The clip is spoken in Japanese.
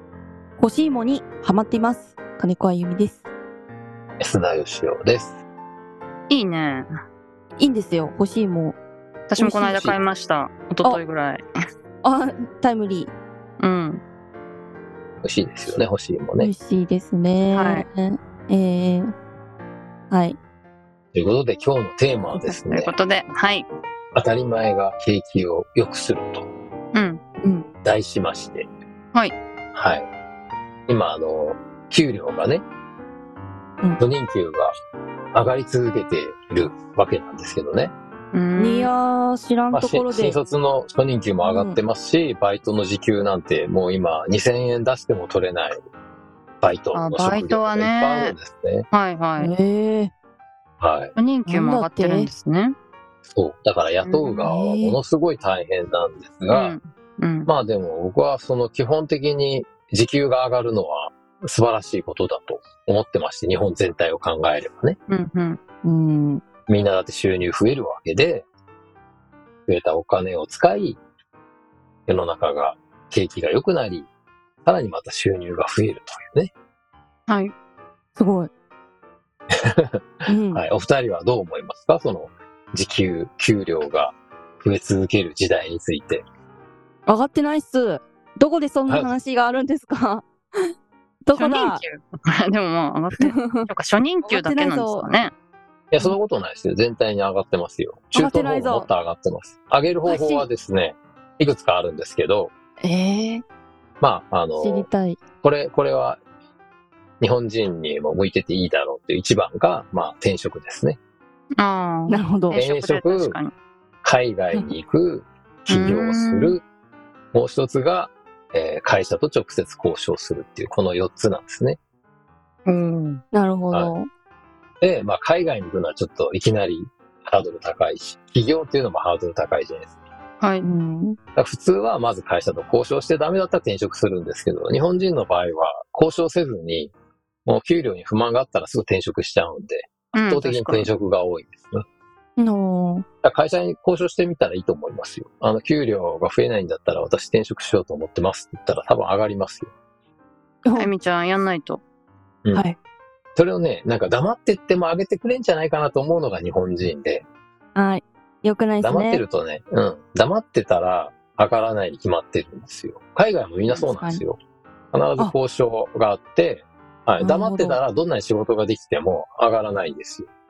欲しいもにハマっています。金子あゆみです。安田義雄です。いいねいいんですよ、欲しいも。私もこの間美味しい買いました一昨日ぐらいあ、タイムリー。うん欲しいですよね、欲しいも美味ね。しいですね。はい。えー、はい。ということで今日のテーマはですというねこ、とではい当たり前が景気を良くするとうん題しまして、はい。はい。今、あの、給料がねうん、初任給が上がり続けているわけなんですけどね。ういやーんー、知らんまあ、としころで。新卒の初任給も上がってますし、バイトの時給なんてもう今2000円出しても取れないバイトのあバイ職ト業はがいっねぱいあるんですね。はいはいえー、はい。初任給も上がってるんですねそう。だから雇う側はものすごい大変なんですうが、んうんまあでも僕はその基本的に時給が上がるのは素晴らしいことだと思ってまして、日本全体を考えればね。うんうんうん。みんなだって収入増えるわけで、増えたお金を使い、世の中が、景気が良くなり、さらにまた収入が増えるというね。はいす ごい。うん。はい。お二人はどう思いますかその時給、給料が増え続ける時代について。上がってないっす。どこでそんな話があるんで すかど初こ任だ給 でももう上がって るとか初任給だけなんですかねいや、そんなことないですよ。全体に上がってますよ。上が中って東なのいぞ方がもっと上がってます。上げる方法はですね、いくつかあるんですけど、えー、まあ、あ知りの、たい。これ、これは、日本人にも向いてていいだろうっていう一番が、まあ、転職ですね。あなるほあど。え転職で確かに海外に行く、起業する、もう一つが、えー会社と直接交渉するっていう、この4つなんですね。うんなるほど。で、まあ、海外に行くのはちょっといきなりハードル高いし、起業っていうのもハードル高いじゃないですか。はういん。だから普通はまず会社と交渉してダメだったら転職するんですけど、日本人の場合は交渉せずに、もう給料に不満があったらすぐ転職しちゃうんで、圧圧倒的に転職が多いですね。のだから会社に交渉してみたらいいと思いますよ。あの、給料が増えないんだったら私転職しようと思ってますって言ったら多分上がりますよ。えみちゃんやんないとうんはい。それをね、なんか黙ってっても上げてくれんじゃないかなと思うのが日本人で、はい。よくないですね。黙ってるとね、うん、黙ってたら上がらないに決まってるんですよ。海外もみんなそうなんですよ。必ず交渉があって、はい、なるほ黙どってたらどんなに仕事ができても上がらないんですよ。